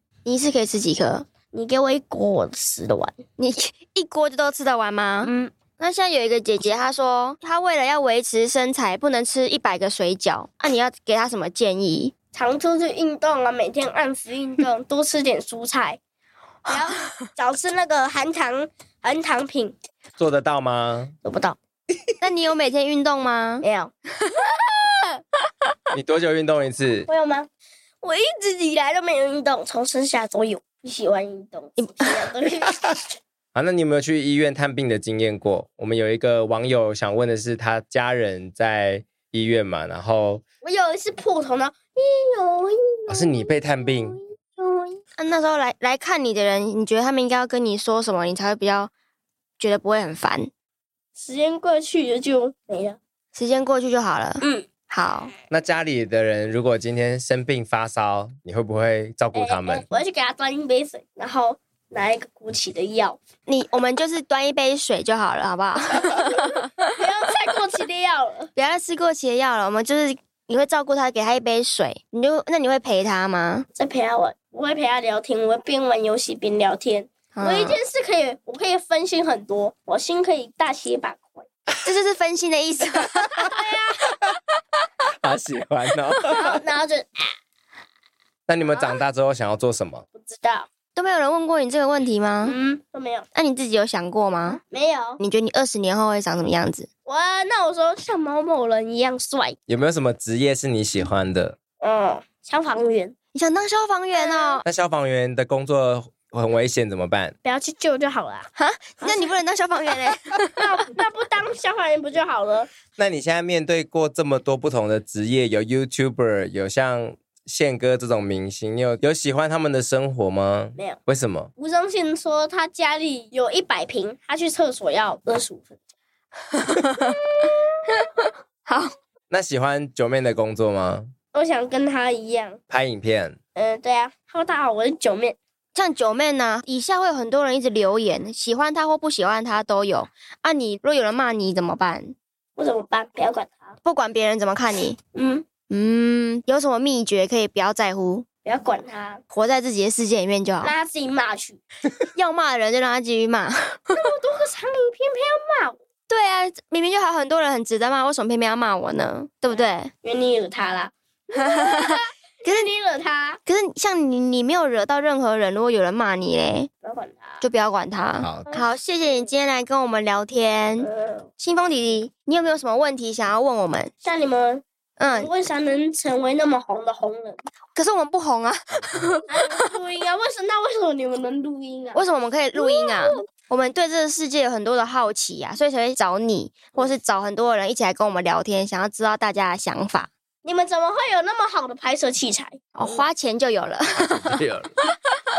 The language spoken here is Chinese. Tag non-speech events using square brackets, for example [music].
你一次可以吃几颗？你给我一锅，我吃得完。你一锅就都吃得完吗？嗯，那现在有一个姐姐，她说她为了要维持身材，不能吃一百个水饺。啊那、你要给她什么建议？常出去运动啊，每天按时运 [laughs] 动，多吃点蔬菜，不要少吃那个含糖 [laughs] 含糖品。做得到吗？做不到，那你有每天运动吗？没有，你多久运动一次？我有吗？我一直以来都没有运动，从生下都有。不喜欢运动，怎么样都运动 [laughs] 啊，那你有没有去医院探病的经验过？我们有一个网友想问的是，他家人在医院嘛，然后、我有一次破头呢，啊是你被探病，那、啊那时候来来看你的人，你觉得他们应该要跟你说什么，你才会比较觉得不会很烦？时间过去就没了。时间过去就好了。嗯，好，那家里的人如果今天生病发烧，你会不会照顾他们？哎我要去给他端一杯水，然后拿一个鼓起的药， [laughs] 你我们就是端一杯水就好了，好不好？ [laughs] 不要再过期的药了。不要再吃过期的药了。我们就是你会照顾他，给他一杯水，你就那你会陪他吗？再陪他玩，我会陪他聊天，我会边玩游戏边聊天。我一嗯件事可以，我可以分心很多，我心可以大写板块。这就是分心的意思。啊他喜欢哦。 [laughs] 然后，然后就哎那你们长大之后想要做什么？不知道， [laughs] 都没有人问过你这个问题吗？嗯，都没有，那你自己有想过吗？没有。你觉得你二十年后会长什么样子？我那我说像某某人一样帅，有没有什么职业是你喜欢的？嗯，消防员，你想当消防员哦？那消防员的工作很危险，怎么办？不要去救就好了。那你不能当消防员嘞、那那不当消防员不就好了？那你现在面对过这么多不同的职业，有 YouTuber，有像宪哥这种明星，你有有喜欢他们的生活吗？没有。为什么？吴宗宪说他家里有一百平，他去厕所要二十五分钟。好，那喜欢九妹的工作吗？我想跟他一样，拍影片，嗯、对啊。Hello，大家好，我是九妹。 [laughs] 像九妹呢，以下会有很多人一直留言，喜欢她或不喜欢她都有。啊，你如果有人骂你怎么办？我怎么办？不要管他。不管别人怎么看你，嗯，嗯，有什么秘诀可以不要在乎，不要管他，活在自己的世界里面就好让。他自己骂去。要骂的人就让他继续骂。多个长影片 [laughs] 对啊，明明就还有很多人很值得骂，为什么偏偏要骂我呢？对不啊对？陪，因为你惹他啦。 [laughs] 可是你惹他，可是像你，你没有惹到任何人，如果有人骂你嘞，不要管他。就不要管他。 [laughs] 好，好，谢谢你今天来跟我们聊天，嗯，新风弟弟，你有没有什么问题想要问我们？像你们嗯，为啥能成为那么红的红人？ [laughs] 可是我们不红啊，啊录音啊？为什那为什么你们能录音啊？为什么我们可以录音啊？我们对这个世界有很多的好奇啊，所以才会找你，或是找很多人一起来跟我们聊天，想要知道大家的想法。你们怎么会有那么好的拍摄器材？哦，花钱就有了，